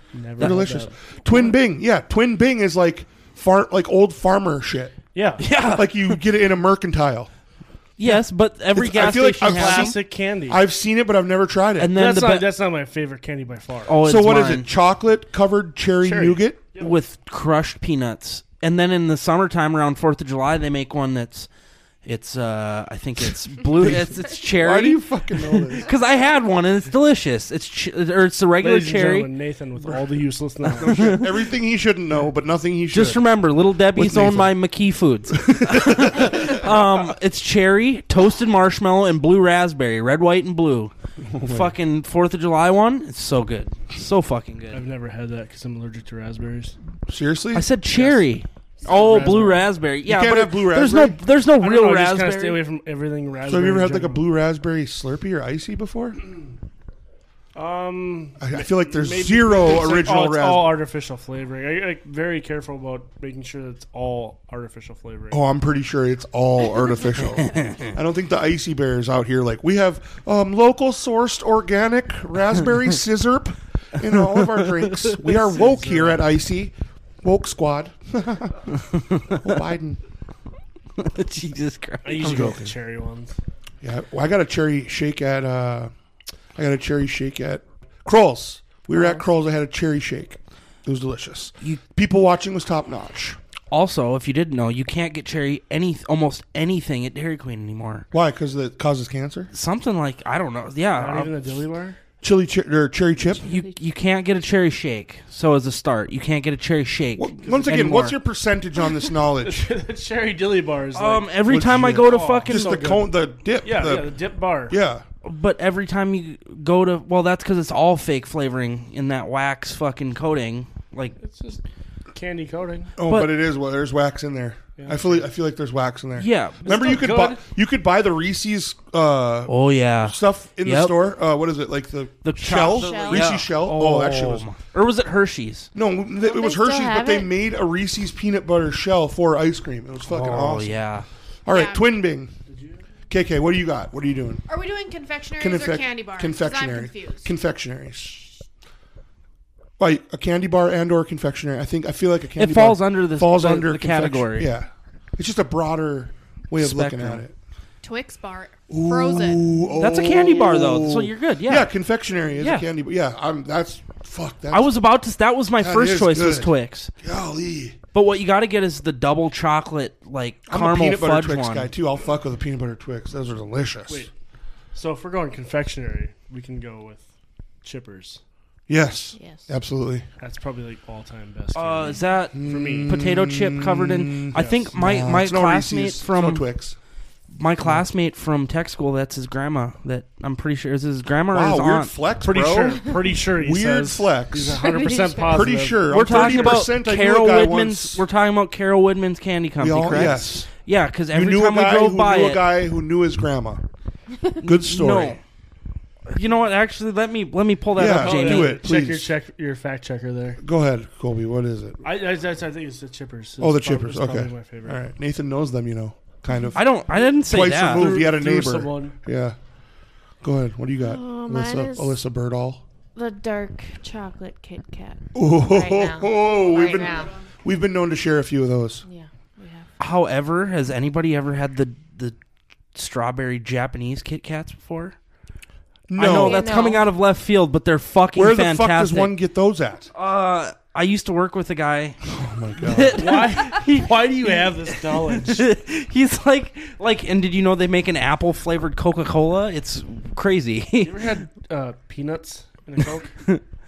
They're Never had delicious. that. Twin Bing, yeah, Twin Bing is like far like old farmer shit. Yeah. Yeah, Like you get it in a mercantile. yes, but every It's- I gas feel like I've station has. seen- them. Classic candy. I've seen it, but I've never tried it. And then that's the not be- that's not my favorite candy by far. oh, so it's what is mine. it? Chocolate covered cherry, Cherry. nougat. with crushed peanuts. And then in the summertime around Fourth of July, they make one that's it's uh I think it's blue. it's it's Why do cherry. you fucking know this? Because I had one and it's delicious. It's ch- or it's the regular Ladies and cherry. gentlemen, Nathan with all the useless knowledge. Everything he shouldn't know, but nothing he should. Just remember, Little Debbie's With owned by McKee Foods. um, it's cherry, toasted marshmallow, and blue raspberry, red, white, and blue. Oh, fucking Fourth of July one. It's so good, so fucking I've good. never had that because I'm allergic to raspberries. Seriously, I said cherry. Oh, blue Raspberry. raspberry. Yeah, can't but have it- blue there's no raspberry? there's no I don't real know, I just raspberry. kinda stay away from everything raspberry. so have you ever in had like a general. blue raspberry Slurpee or icy before? Um, I, I feel like there's maybe- zero it's like, original oh, it's raspberry. all artificial flavoring. I, I very careful about making sure that it's all artificial flavoring. Oh, I'm pretty sure it's all artificial. I don't think the icy bears out here like we have um, local sourced organic raspberry scissorp in all of our drinks. We are woke here at Icy. Woke squad. oh, Biden. Jesus Christ. I usually go with the cherry ones. Yeah, well, I got a cherry shake at uh, I got a cherry shake at Kroll's. We were at Kroll's. I had a cherry shake. It was delicious. You- People watching was top notch. Also, if you didn't know, you can't get cherry any almost anything at Dairy Queen anymore. Why? Because it causes cancer. Something like I don't know. Yeah, Not uh, even the dilly bar. Chili ch- or cherry chip. you you can't get a cherry shake. So as a start, you can't get a cherry shake. Well, once again, anymore. what's your percentage on this knowledge? the cherry dilly bar is like, um? Every What's time I your- go to Oh, fucking just the cone, the dip. yeah, the, yeah, the dip bar. yeah. But every time you go to, well, that's because it's all fake flavoring in that wax fucking coating. Like, It's just candy coating. Oh, but, But- it is. Well, there's wax in there. I feel. I feel like there's wax in there. yeah. Remember, you It's could still buy good. you could buy the Reese's uh, Oh yeah. stuff in the Yep. store. Uh, what is it like the, The shell? chocolate- Shell. Reese's yeah. shell. Oh, that shit was. my- Or was it Hershey's? No, th- it they was still Hershey's, but have they it? made a Reese's peanut butter shell for ice cream. It was fucking oh awesome. yeah. All right, Yeah. Twin Bing. KK, what do you got? What are you doing? Are we doing confectionaries or Confec- candy bars? 'Cause I'm confectionery. confused. Confectionaries. Like a candy bar and or confectionery. I think I feel like a candy It falls bar under the falls the- under the confection- category. Yeah, it's just a broader way of looking Spectrum. at it. Twix bar, frozen. Ooh, oh. That's a candy bar though, so you're good. yeah. Yeah. confectionery is Yeah. a candy bar. Yeah, I'm. That's fuck. That's, I was about to. That was my That first is choice was good. Twix. golly. But what you got to get is the double chocolate like I'm a caramel peanut butter fudge Twix one. guy too. I'll fuck with a peanut butter Twix. Those are delicious. Wait. So if we're going confectionery, we can go with chippers. Yes. Yes. Absolutely. That's probably like all time best. Uh, candy. is that me. potato chip covered in? I think my No, my it's no classmate Reese's, it's no from Twix. my classmate from tech school. That's his grandma. That I'm pretty sure is his grandma or Wow, his weird aunt. flex, pretty bro. sure. Pretty sure. He Weird says flex. He's 100 percent Pretty sure. positive. Pretty sure. We're I'm talking about 30%. I knew a Carol guy Whitman's. once. We're talking about Carol Whitman's candy We company, all, correct? yes. Yeah, because You every knew a time we guy drove who by knew it, a guy who knew his grandma. Good story. no. You know what? Actually, let me let me pull that Yeah, up, do Jamie. it. Check your please. check your fact checker there. Go ahead, Colby. What is it? I, I, I think it's the chippers. Oh, the It's prob- chippers. it's probably Okay. my favorite. All right. Nathan knows them, you know, kind of. I don't. I didn't say Twice that. removed. He had a Through- through neighbor. someone. yeah. Go ahead. What do you got? Oh, mine Alyssa, is- Alyssa Birdall. The dark chocolate Kit Kat. Oh, now. we've Right been now. we've been known to share a few of those. Yeah, we have. However, has anybody ever had the the strawberry Japanese Kit Kats before? No, I know that's No. coming out of left field, but they're fucking where the fantastic. fuck does one get those at? uh, I used to work with a guy. Oh my god. Why? Why do you have this knowledge? He's like, like, and did you know they make an apple flavored Coca Cola? It's crazy. You ever had uh, peanuts in a coke?